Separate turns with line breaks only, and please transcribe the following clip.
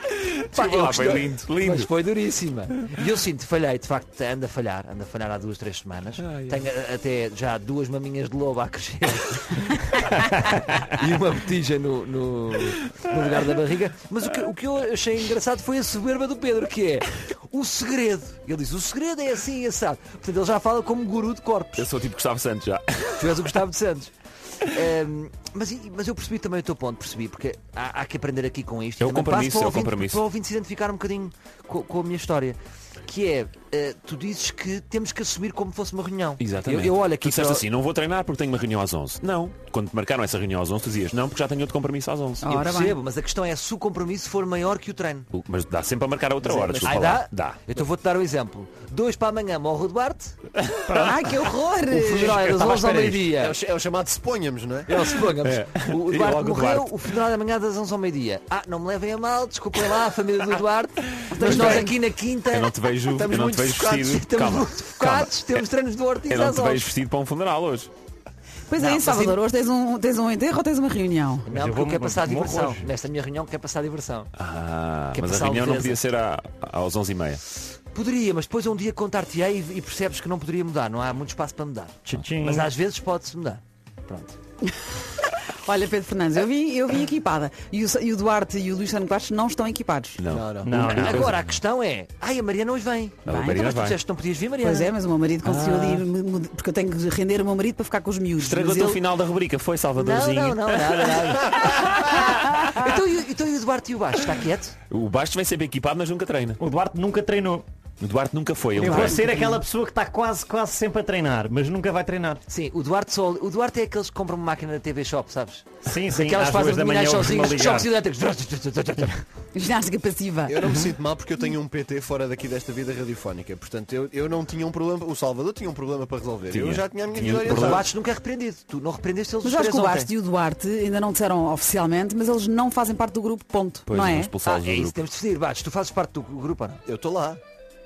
Pá, eu
lá, foi lindo, lindo.
Mas foi duríssima. E eu sinto, falhei, de facto, anda a falhar, anda a falhar há duas, três semanas. Tenho a- até já duas maminhas de lobo a crescer e uma botija no, no- no lugar da barriga. Mas o que, o que eu achei engraçado foi a soberba do Pedro, que é o segredo. Ele diz, o segredo é assim e assado. Portanto, ele já fala como guru de corpos.
Eu sou o tipo Gustavo Santos já.
Tu és o Gustavo de Santos. Ahm, mas, e- mas eu percebi também o teu ponto, percebi, porque há, há que aprender aqui com isto.
É o
Também passo
compromisso, é
para
o
ouvinte-
compromisso.
Para o ouvinte se identificar um bocadinho co- com, a minha história. Que é, eh, tu dizes que temos que assumir como fosse uma reunião.
Exatamente.
Eu, eu olho
tu
aqui
disseste
para o-
assim, não vou treinar porque tenho uma reunião às 11. Não. Quando te marcaram essa reunião às 11, tu dizias, não, porque já tenho outro compromisso às 11.
Eu
Ora bem.
percebo, mas a questão é se o compromisso for maior que o treino.
O- Mas dá sempre a marcar a outra hora, desculpa
Ai,
lá.
é, dá? Então vou-te dar um exemplo. Dois para amanhã morre o Duarte.
Ai, que horror!
O funeral é das
eu estava à
11 ao
espera
meio-dia.
É o, ch- é o chamado se ponhamos, não é?
É o suponhamos. O
E
Duarte
logo o
morreu,
Duarte.
o funeral é amanhã das 11 ao meio-dia. Ah, não me levem a mal, desculpem lá, a família do Duarte. Mas nós aqui na quinta
Eu não te vejo,
Estamos
eu não te
muito
vejo
focados,
vestido.
estamos
Calma,
muito focados, temos treinos de Duarte
eu
e
não
às
te vejo
11.
vestido para um funeral hoje.
Pois é, em Salvador, hoje tens um, tens um enterro ou tens uma reunião?
Mas
Não,
eu
porque eu
vou-
quero passar a
morro
diversão.
hoje.
Nesta minha reunião quero passar a diversão.
Ah,
Que é
mas a
passar a
reunião não
leveza.
podia ser à- aos 11h30.
Poderia, mas depois um dia contar-te-ei e e percebes que não poderia mudar. Não há muito espaço para mudar.
Hum.
Tchim.
Mas às vezes pode-se mudar. Pronto.
Olha, Pedro Fernandes, eu vim, eu vim equipada. E o, Sa- e o Duarte e o Luís Sano Quatro não estão equipados.
Não.
Não, não.
Agora a questão é, ai a Mariana hoje vem.
A
Vai,
Marina
Mas tu
vai.
disseste que não podias vir, Mariana.
Pois é, mas o meu marido conseguiu ali, me- me- porque eu tenho que render o meu marido para ficar com os miúdos.
Estragou-te
Mas
o
ele-
final da rubrica, foi
Não,
Salvadorzinho.
não, não, nada, nada. então, e, o- então e o Duarte e o Baixo? Está quieto?
O Bastos vem sempre equipado, mas nunca treina.
O Duarte nunca treinou.
O Duarte nunca foi. Ele
Eu
vai.
vou ser aquela pessoa que está quase, quase sempre a treinar, mas nunca vai treinar.
Sim, o Duarte só. O Duarte é aqueles que compram uma máquina da TV Shop, sabes?
Sim, sim,
Aquelas
às
que fazem
duas da manhã
abdominais
ouves-me
sozinhos,
ligar.
choques elétricos.
Ginástica passiva.
Eu não me sinto mal porque eu tenho um PT fora daqui desta vida radiofónica. Portanto, eu, eu não tinha um problema. O Salvador tinha um problema para resolver.
Tinha.
Eu já tinha a minha
Tinha
vida
O
orientada.
Baixo nunca é repreendido. Tu não repreendeste eles
Mas
os
acho
três
que o
ontem.
Bastos e o Duarte ainda não disseram oficialmente, mas eles não fazem parte do grupo, ponto.
Pois,
não
vão
é?
Ah,
expulsá-los do
é isso,
grupo.
temos de decidir. Baixo, tu fazes parte do grupo ou não?
Eu estou lá.